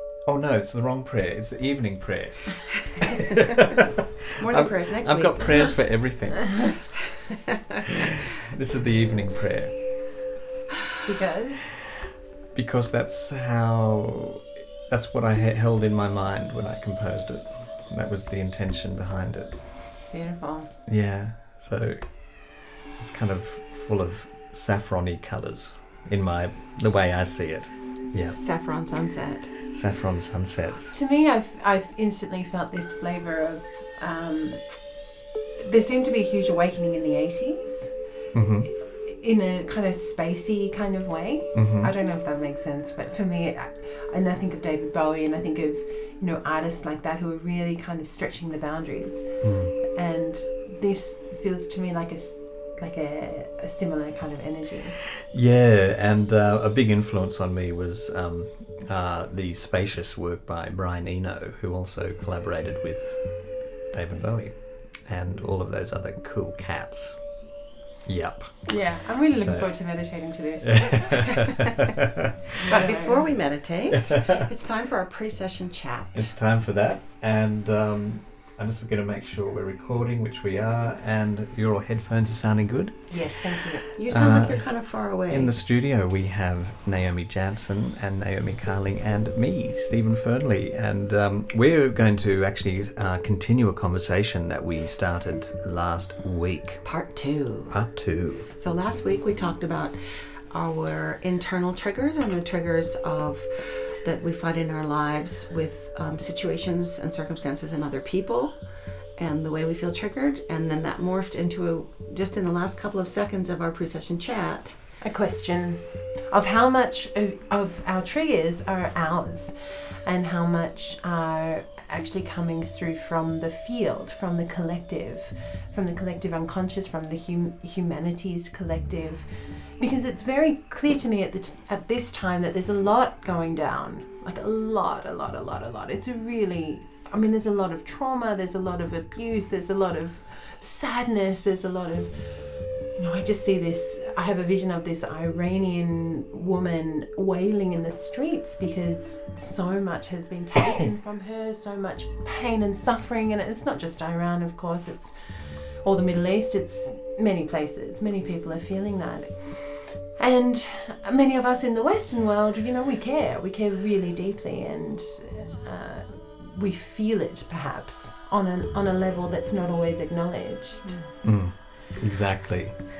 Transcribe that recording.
Oh no, it's the wrong prayer. It's the evening prayer. Morning I've- prayers next week. I've week. got prayers for everything. this is the evening prayer because because that's how that's what I held in my mind when I composed it. That was the intention behind it. beautiful. Yeah, so it's kind of full of saffrony colours in my the way I see it. Yeah, Saffron sunset. saffron sunset. To me, I've I've instantly felt this flavour of. Um, there seemed to be a huge awakening in the eighties hmm in a kind of spacey kind of way. hmm I don't know if that makes sense, but for me, I, and I think of David Bowie, and I think of you know artists like that who are really kind of stretching the boundaries. Mm. And this feels to me like a s- like a, a similar kind of energy. Yeah, and uh, a big influence on me was um, uh, the spacious work by Brian Eno, who also collaborated with David Bowie and all of those other cool cats. Yep. Yeah, I'm really looking So- forward to meditating to this. But before we meditate, it's time for our pre-session chat. It's time for that, and um, I'm just going to make sure we're recording, which we are, and your headphones are sounding good. Yes, thank you. You sound Uh, like you're kind of far away. In the studio, we have Naomi Jansen and Naomi Carling and me, Stephen Fernley. And um, we're going to actually uh, continue a conversation that we started last week, Part two. part two. So last week we talked about our internal triggers and the triggers of that we find in our lives with um, situations and circumstances and other people and the way we feel triggered. And then that morphed into a, just in the last couple of seconds of our pre-session chat A question of how much of, our triggers are ours and how much are actually coming through from the field, from the collective, from the collective unconscious, from the hum- humanities collective. Because it's very clear to me at, the t- at this time that there's a lot going down. Like a lot, a lot, a lot, a lot. It's a really, I mean, there's a lot of trauma, there's a lot of abuse, there's a lot of sadness, there's a lot of you know, I just see this. I have a vision of this Iranian woman wailing in the streets because so much has been taken from her, so much pain and suffering. And it's not just Iran, of course, it's all the Middle East, it's many places. Many people are feeling that. And many of us in the Western world, you know, we care. We care really deeply and uh, we feel it perhaps on a, on a level that's not always acknowledged. Mm, exactly.